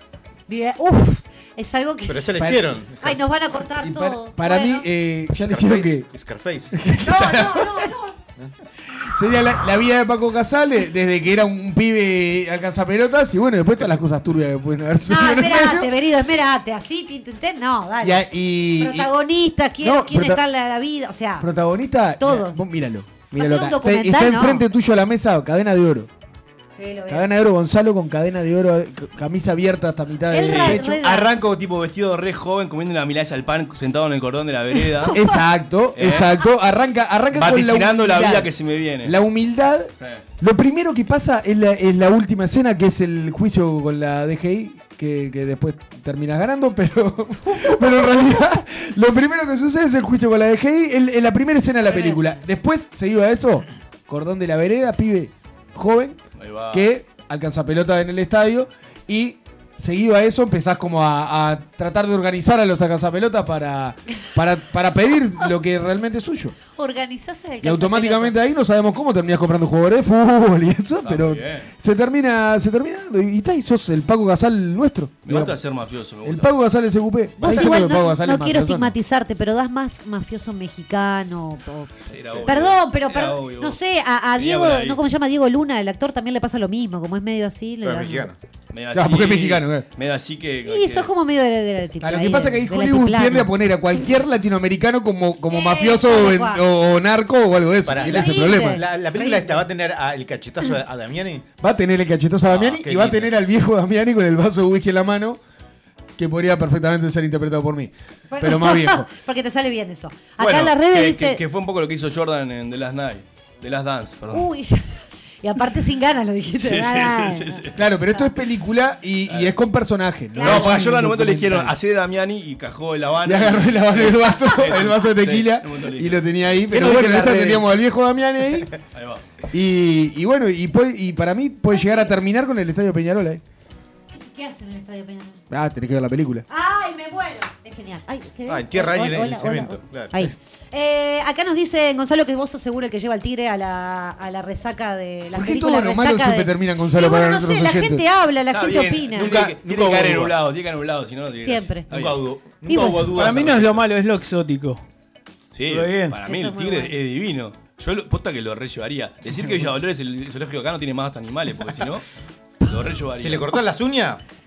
Bien. Uf, es algo que. Pero ya le Para- hicieron. Ay, nos van a Y para cortar todo. para Bueno. mí, eh, ya le hicieron que. Scarface. Scarface. No, no, no, no. Sería la, la vida de Paco Casal eh, desde que era un pibe alcanza pelotas y bueno, después todas las cosas turbias que pueden haber sucedido. No, en el espérate, medio. venido, espérate. Así te intenté. No, Y dale. a- y- y- Protagonista, quién, No, quién prota- está en la, la vida. O sea, protagonista. eh, Todo. Vos míralo. Va a ser míralo un acá. Está, documental, está ¿no? enfrente tuyo a la mesa, cadena de oro. sí, lo veo. Cadena de oro, Gonzalo con cadena de oro, eh, c- camisa abierta hasta mitad Él del ra- pecho. re- Arranco tipo vestido re joven, comiendo una milanesa al pan, sentado en el cordón de la vereda, Exacto, ¿Eh? exacto. Arranca, arranca con la vaticinando la, humildad. vida que se me viene. La humildad. Lo primero que pasa es la, es la última escena, que es el juicio con la DGI, que, que después terminas ganando, pero, pero en realidad lo primero que sucede es el juicio con la DGI, en, en la primera escena de la película. Después, seguido a eso, cordón de la vereda, pibe joven, Ahí va. que alcanza pelota en el estadio y seguido a eso empezás como a, a tratar de organizar a los acazapelotas para, para, para pedir lo que realmente es suyo. Organizás el Y automáticamente ahí no sabemos cómo terminás comprando un jugador de fútbol y eso, pero muy bien. se termina, se termina dando. Y, y está, y sos el Paco Casal nuestro. Me gusta digamos. ser mafioso, me el gusta. Paco Casal ese cupé. Ahí Vos yo igual creo que Paco no, Gasol no es más quiero persona. estigmatizarte, pero das más mafioso mexicano. o- Era obvio. Perdón, pero Era perdón, obvio. no sé, a, Tenía a Diego, por ahí. no como se llama Diego Luna, el actor también le pasa lo mismo, como es medio así. Le Pero dan- mexicano. Me da Claro, así- porque es mexicano, ¿eh? Me da así que. Y que- sos como medio de, de, de- Claro, lo ahí que pasa es de- que ahí del Hollywood altiplano. tiende a poner a cualquier latinoamericano como, como Eh, mafioso tal o, en- cual. o- o narco o algo de eso. Pará. Y ese es el Horrible. problema. La, la película esta va a tener a- el cachetazo a, a Damiani. Va a tener el cachetazo a Ah, Damiani qué y va a lindo. tener al viejo Damiani con el vaso de whisky en la mano, que podría perfectamente ser interpretado por mí. Bueno, Pero más viejo. Porque te sale bien eso. Acá Bueno, en las redes que, dice. que- que fue un poco lo que hizo Jordan en The Last Night. The Last Dance, perdón. Uy, ya- y aparte sin ganas lo dijiste. ¿verdad? Claro, pero esto es película y, y es con personaje. no, claro, es porque a un Jordan en un momento le dijeron, documental. hacé de Damiani y cajó el Y Habana. agarró el, lavabo el vaso, el vaso de Sí, tequila en un montón de y lo tenía ahí. lo Pero dije bueno, en en las esta redes. teníamos al viejo Damiani ahí. Ahí va. Y, y bueno, y, puede- y para mí puede llegar a terminar con el Estadio Peñarola. eh. ¿Qué hacen en el Estadio Peñarol? Ah, tenés que ver la película. ¡Ay, me muero! Es genial. Ay, ¿qué? Ah, entierra ahí Hola, en el hola, hola, cemento, hola. claro. Ahí. Eh, acá nos dice Gonzalo que vos sos seguro el que lleva al tigre a la, a la resaca de la ¿Por qué película todo lo malo resaca siempre de- termina, Gonzalo, Y bueno, para no sé, nuestros la oyentes? gente habla, la Está gente bien, opina. Nunca, Nunca- tiene nunca que caer hubo en un duda. lado, tiene que caer en un lado, si no, no tiene gracia. Siempre. Está Nunca bien. hubo, Y nunca hubo bueno. dudas. Para mí no es lo malo, es lo exótico. Sí, Todo bien. para mí Eso el es muy tigre bueno. es divino. Yo lo, posta que lo re llevaría. Decir que Villa Dolores, el zoológico acá no tiene más animales, porque si no, lo re llevaría. ¿Se le cortó las uñas?